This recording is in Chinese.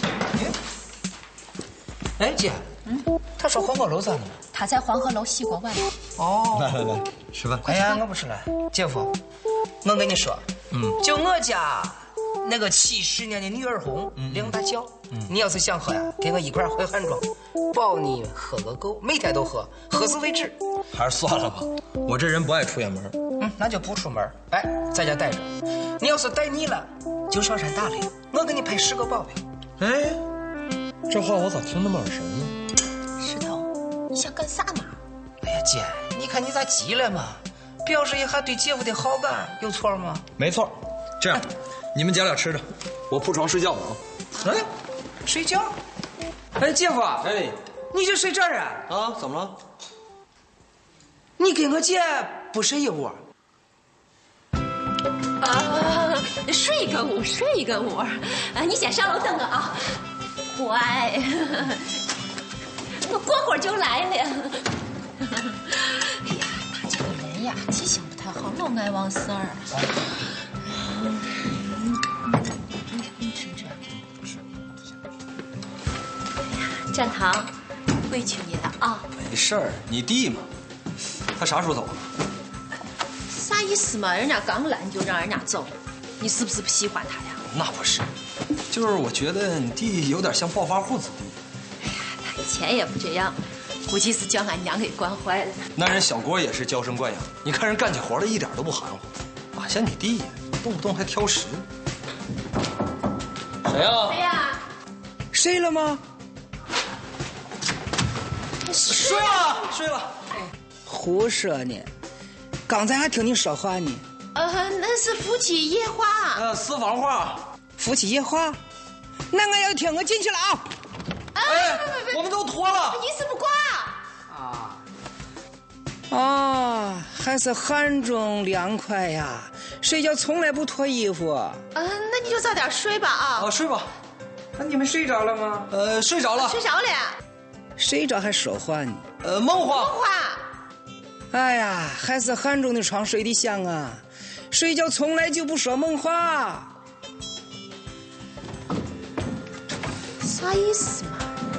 哎姐，他说黄鹤楼咋了？他在黄鹤楼西瓜湾。哦，来来来，吃饭。哎呀，我不是了，姐夫，我跟你说，嗯，就我家那个七十年的女儿红梁大窖，你要是想喝呀，跟我一块儿回汉庄，保你喝个够，每天都喝，喝死为止。还是算了吧，我这人不爱出远门。嗯，那就不出门儿，哎，在家待着。你要是待腻了，就上山打猎，我给你派十个保镖。哎，这话我咋听那么耳熟呢？石头，你想干啥嘛？哎呀，姐，你看你咋急了嘛？表示一下对姐夫的好感，有错吗？没错，这样，你们姐俩吃着，我铺床睡觉了啊。哎，睡觉？哎，姐夫，哎，你就睡这儿啊？啊，怎么了？你跟我姐不睡一屋？啊，睡一个屋，睡一个屋。啊，你先上楼等我啊。乖，我过会儿就来了。哎呀，他这个人呀，记性不太好，老爱忘事儿。你听这，战堂，委屈你了啊。没事儿，你弟嘛，他啥时候走啊？啥意思嘛？人家刚来你就让人家走，你是不是不喜欢他呀？那不是，就是我觉得你弟有点像暴发户子弟。以前也不这样，估计是叫俺娘给惯坏了。那人小郭也是娇生惯养，你看人干起活来一点都不含糊，哪像你弟呀，动不动还挑食。谁啊呀、哎呀，睡了吗？睡了，睡了。胡说呢，刚才还听你说话呢。呃，那是夫妻夜话。呃，私房话，夫妻夜话，那我要听，我进去了啊。哎，我们都脱了。一丝不挂。啊，还是汉中凉快呀！睡觉从来不脱衣服。嗯、那你就早点睡吧啊。啊，睡吧。那你们睡着了吗？呃，睡着了。睡着了，睡着还说话呢。呃，梦话。花。哎呀，还是汉中的床睡得香啊！睡觉从来就不说梦话。啥意思嘛？